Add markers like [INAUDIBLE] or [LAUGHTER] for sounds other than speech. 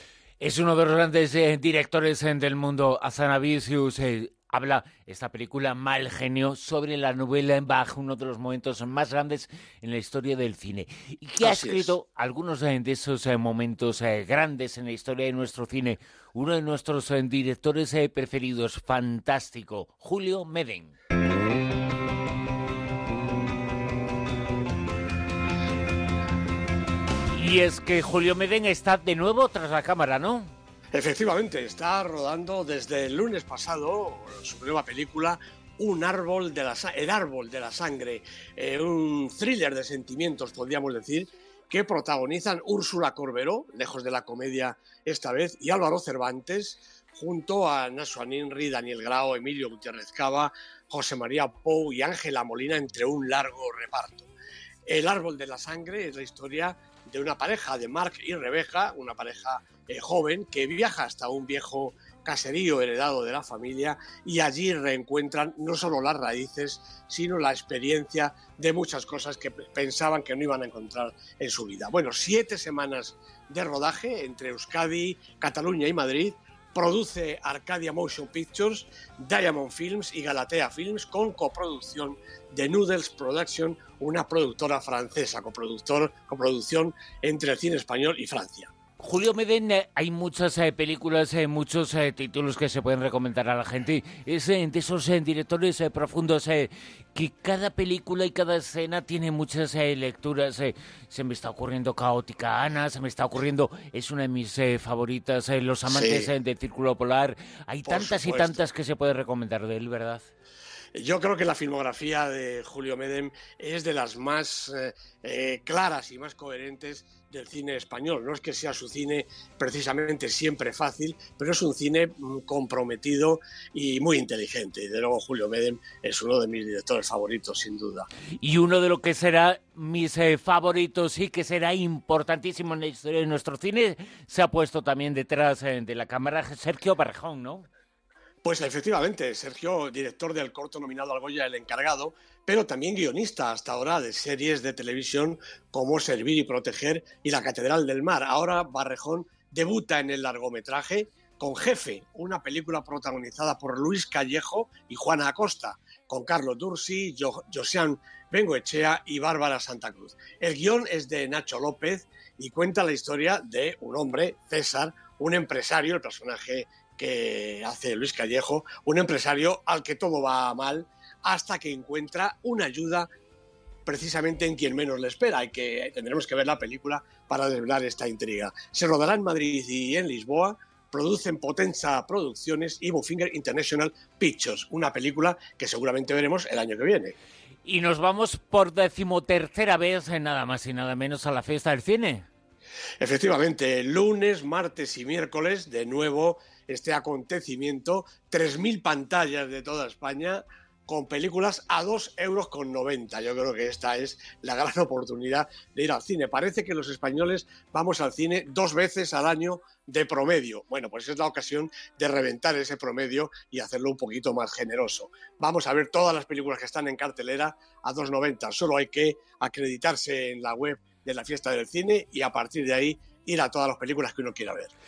Es uno de los grandes eh, directores eh, del mundo, Azanavicius. Eh, habla esta película Mal Genio sobre la novela en Bach, uno de los momentos más grandes en la historia del cine. Y que ha escrito algunos de esos momentos grandes en la historia de nuestro cine. Uno de nuestros directores preferidos, fantástico, Julio Meden. Y es que Julio Meden está de nuevo tras la cámara, ¿no? Efectivamente, está rodando desde el lunes pasado su nueva película un árbol de la, el árbol de la sangre, eh, un thriller de sentimientos, podríamos decir, que protagonizan Úrsula Corberó, lejos de la comedia esta vez, y Álvaro Cervantes, junto a Naso Ninri, Daniel Grau, Emilio Gutiérrez Cava, José María Pou y Ángela Molina, entre un largo reparto. El árbol de la sangre es la historia de una pareja, de Mark y Rebeca, una pareja eh, joven que viaja hasta un viejo caserío heredado de la familia y allí reencuentran no solo las raíces, sino la experiencia de muchas cosas que pensaban que no iban a encontrar en su vida. Bueno, siete semanas de rodaje entre Euskadi, Cataluña y Madrid produce Arcadia Motion Pictures, Diamond Films y Galatea Films con coproducción de Noodles Production, una productora francesa, coproductor, coproducción entre el cine español y Francia. Julio Meden, eh, hay muchas eh, películas, eh, muchos títulos que se pueden recomendar a la gente. Es de esos directores profundos que cada película y cada escena tiene muchas lecturas. se me está ocurriendo Caótica Ana, se me está ocurriendo, es una de mis favoritas, Los Amantes del Círculo Polar. Hay tantas y tantas que se puede recomendar de él, ¿verdad? Yo creo que la filmografía de Julio Medem es de las más claras y más coherentes del cine español. No es que sea su cine precisamente siempre fácil, pero es un cine mm, comprometido y muy inteligente. Y de luego Julio Medem es uno de mis directores favoritos, sin duda. Y uno de lo que será mis eh, favoritos y que será importantísimo en la historia de nuestro cine, se ha puesto también detrás eh, de la cámara Sergio Barrejón, ¿no? Pues efectivamente, Sergio, director del corto nominado al Goya El Encargado, pero también guionista hasta ahora de series de televisión como Servir y Proteger y La Catedral del Mar. Ahora Barrejón debuta en el largometraje con Jefe, una película protagonizada por Luis Callejo y Juana Acosta, con Carlos Dursi, Josian Bengoechea y Bárbara Santa Cruz. El guion es de Nacho López y cuenta la historia de un hombre, César, un empresario, el personaje que hace Luis Callejo, un empresario al que todo va mal hasta que encuentra una ayuda precisamente en quien menos le espera y que tendremos que ver la película para desvelar esta intriga. Se rodará en Madrid y en Lisboa, producen Potenza Producciones y Bufinger International Pictures, una película que seguramente veremos el año que viene. Y nos vamos por decimotercera vez, nada más y nada menos, a la fiesta del cine. Efectivamente, lunes, martes y miércoles, de nuevo, este acontecimiento, 3.000 pantallas de toda España con películas a 2 euros con 90. Yo creo que esta es la gran [LAUGHS] oportunidad de ir al cine. Parece que los españoles vamos al cine dos veces al año de promedio. Bueno, pues es la ocasión de reventar ese promedio y hacerlo un poquito más generoso. Vamos a ver todas las películas que están en cartelera a 2,90. Solo hay que acreditarse en la web de la fiesta del cine y a partir de ahí ir a todas las películas que uno quiera ver.